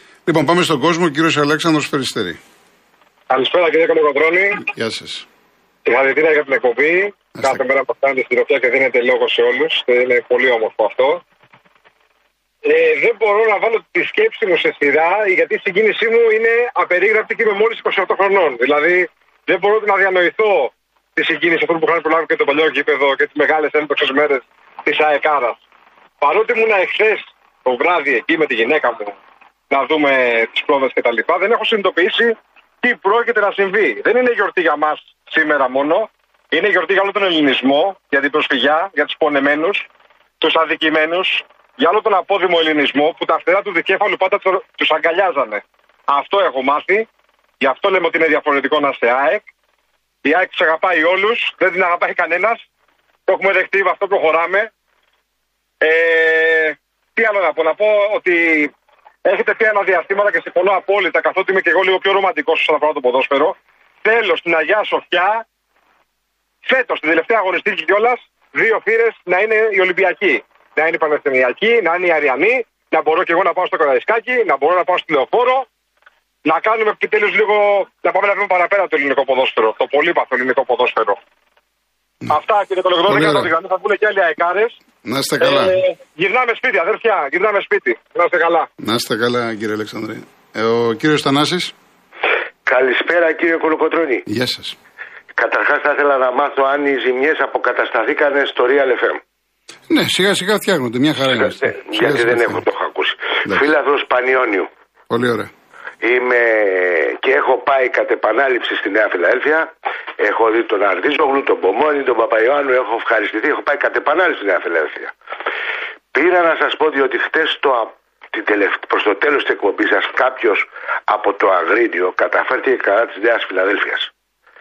Λοιπόν, πάμε στον κόσμο, κύριος Αλέξανδρος Περιστερή. Καλησπέρα κύριε Καλοκοντρώνη. Γεια σας. Συγχαρητήρια για την εκπομπή. Κάθε μέρα που κάνετε στην τροφιά και δίνετε λόγο σε όλους. Είναι πολύ όμορφο αυτό. Ε, δεν μπορώ να βάλω τη σκέψη μου σε σειρά, γιατί η συγκίνησή μου είναι απερίγραπτη και είμαι μόλις 28 χρονών. Δηλαδή, δεν μπορώ να διανοηθώ τη συγκίνηση αυτού που είχαν προλάβει και το παλιό γήπεδο και τις μεγάλες έμπτωξε μέρες της ΑΕΚΑΡΑ. Παρότι ήμουν εχθές το βράδυ εκεί με τη γυναίκα μου να δούμε τις πρόοδες κτλ., δεν έχω συνειδητοποιήσει τι πρόκειται να συμβεί. Δεν είναι γιορτή για μας σήμερα μόνο. Είναι γιορτή για όλο τον ελληνισμό, για την προσφυγιά, για τους πονεμένους, τους αδικημένους, για όλο τον απόδημο ελληνισμό που τα φτερά του δικέφαλου πάντα τους αγκαλιάζανε. Αυτό έχω μάθει. Γι' αυτό λέμε ότι είναι διαφορετικό να είστε ΑΕΚ. Η ΑΕΚ τους αγαπάει όλους, δεν την αγαπάει κανένας. Το έχουμε δεχτεί, με αυτό προχωράμε. Ε, τι άλλο να πω, να πω ότι έχετε πει ένα διαστήματα και συμφωνώ απόλυτα, καθότι είμαι και εγώ λίγο πιο ρομαντικός όσον αφορά το ποδόσφαιρο. Θέλω στην Αγία Σοφιά, φέτος, την τελευταία αγωνιστική κιόλας, δύο θύρε να είναι η Ολυμπιακή να είναι η Πανεπιστημιακή, να είναι η Αριανή, να μπορώ και εγώ να πάω στο Καραϊσκάκι, να μπορώ να πάω στη Λεωφόρο, να κάνουμε επιτέλου λίγο. να πάμε να δούμε παραπέρα το ελληνικό ποδόσφαιρο, το πολύπαθο ελληνικό ποδόσφαιρο. Ναι. Αυτά κύριε Κολογρόνη, κατά τη γραμμή θα βγουν και άλλοι αεκάρε. Να είστε καλά. Ε, γυρνάμε σπίτι, αδέρφια, γυρνάμε σπίτι. Να είστε καλά. Να είστε καλά, κύριε Αλεξανδρή. Ε, ο κύριος Θανάσης. Καλησπέρα, κύριε Κολοκοτρόνη. Γεια σας. Καταρχάς, θα ήθελα να μάθω αν οι ζημιές αποκατασταθήκαν στο Real FM. Ναι, σιγά σιγά φτιάχνονται. Μια χαρά είναι. Ναι, γιατί δεν έχω το έχω ακούσει. Φίλαθρος Πανιόνιου. Πολύ ωραία. Είμαι και έχω πάει κατ' επανάληψη στη Νέα Φιλαδέλφια. Έχω δει τον Αρδίζογλου, τον Πομόνι, τον Παπαϊωάννου. Έχω ευχαριστηθεί. Έχω πάει κατ' επανάληψη στη Νέα Φιλαδέλφια. Πήρα να σας πω ότι χτες το, προς το τέλος της εκπομπής σας κάποιος από το Αγρίνιο καταφέρθηκε κατά της Νέας Φιλαδέλφιας